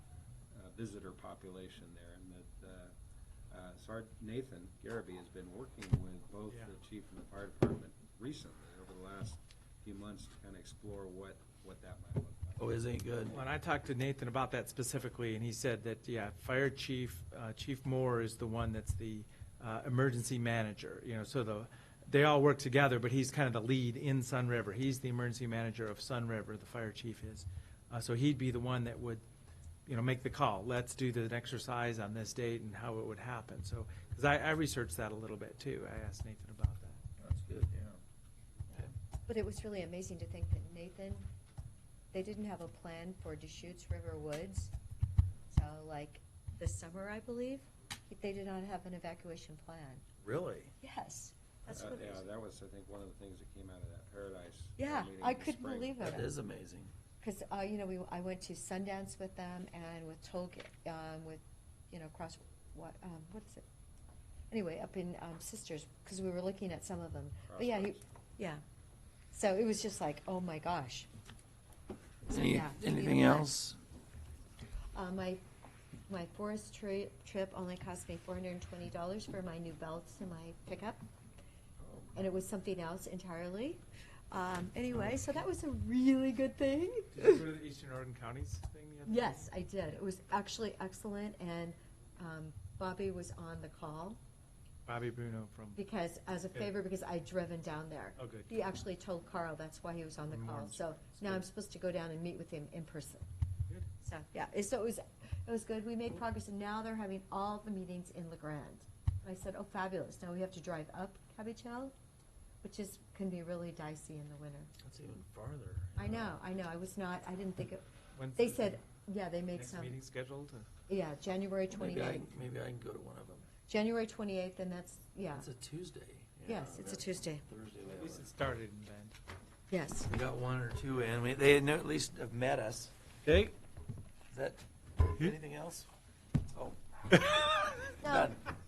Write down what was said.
uh, visitor population there, and that, uh, uh, Sergeant Nathan Garraby has been working with both Yeah. the chief and the fire department recently, over the last few months, to kind of explore what, what that might look like. Oh, is it good? When I talked to Nathan about that specifically, and he said that, yeah, Fire Chief, uh, Chief Moore is the one that's the uh, emergency manager, you know, so the, they all work together, but he's kind of the lead in Sun River. He's the emergency manager of Sun River, the fire chief is. Uh, So he'd be the one that would, you know, make the call. Let's do the exercise on this date and how it would happen. So, because I, I researched that a little bit too. I asked Nathan about that. That's good, yeah. Okay. But it was really amazing to think that Nathan, they didn't have a plan for Deschutes River Woods. So like this summer, I believe, they did not have an evacuation plan. Really? Yes, that's Uh, what it Yeah, is. that was, I think, one of the things that came out of that Paradise. uh, Yeah, meeting I in the couldn't spring. believe That it. is amazing. Because, uh, you know, we, I went to Sundance with them and with Tolkien, um, with, you know, cross, what, um, what is it? Anyway, up in, um, Sisters, because we were looking at some of them. But yeah, he, Crossroads. yeah. So it was just like, oh my gosh. So, Any- yeah, we need a Anything plan. else? Uh, my, my forest tri- trip only cost me four hundred and twenty dollars for my new belts and my pickup. And it was something else entirely. Um, anyway, so that was a really good thing. Did you go to the Eastern Oregon Counties thing the other day? Yes, I did. It was actually excellent and, um, Bobby was on the call Bobby Bruno from, because, as a Good. favor, because I'd driven down there. oh, good. He actually told Carl, that's why he was on the From call. Lawrence. So now good. I'm supposed to go down and meet with him in person. Good. So, yeah, it- so it was, it was good. We made progress and now they're having all the meetings in La Grande. And I said, oh, fabulous. Now we have to drive up Cabbage Hill, which is, can be really dicey in the winter. That's even farther. I know, I know. I was not, I didn't think it, When's they the said, yeah, they made Next some, meeting scheduled? or- yeah, January Maybe I, twenty-eighth. maybe I can go to one of them. January twenty-eighth and that's, yeah, It's a Tuesday. Yeah, yes, it's a that's Tuesday. Thursday. we At have least a- it started in Bend. Yes. We got one or two in. We- They had no- at least have met us. Okay. Is that, anything else? Oh, No, done.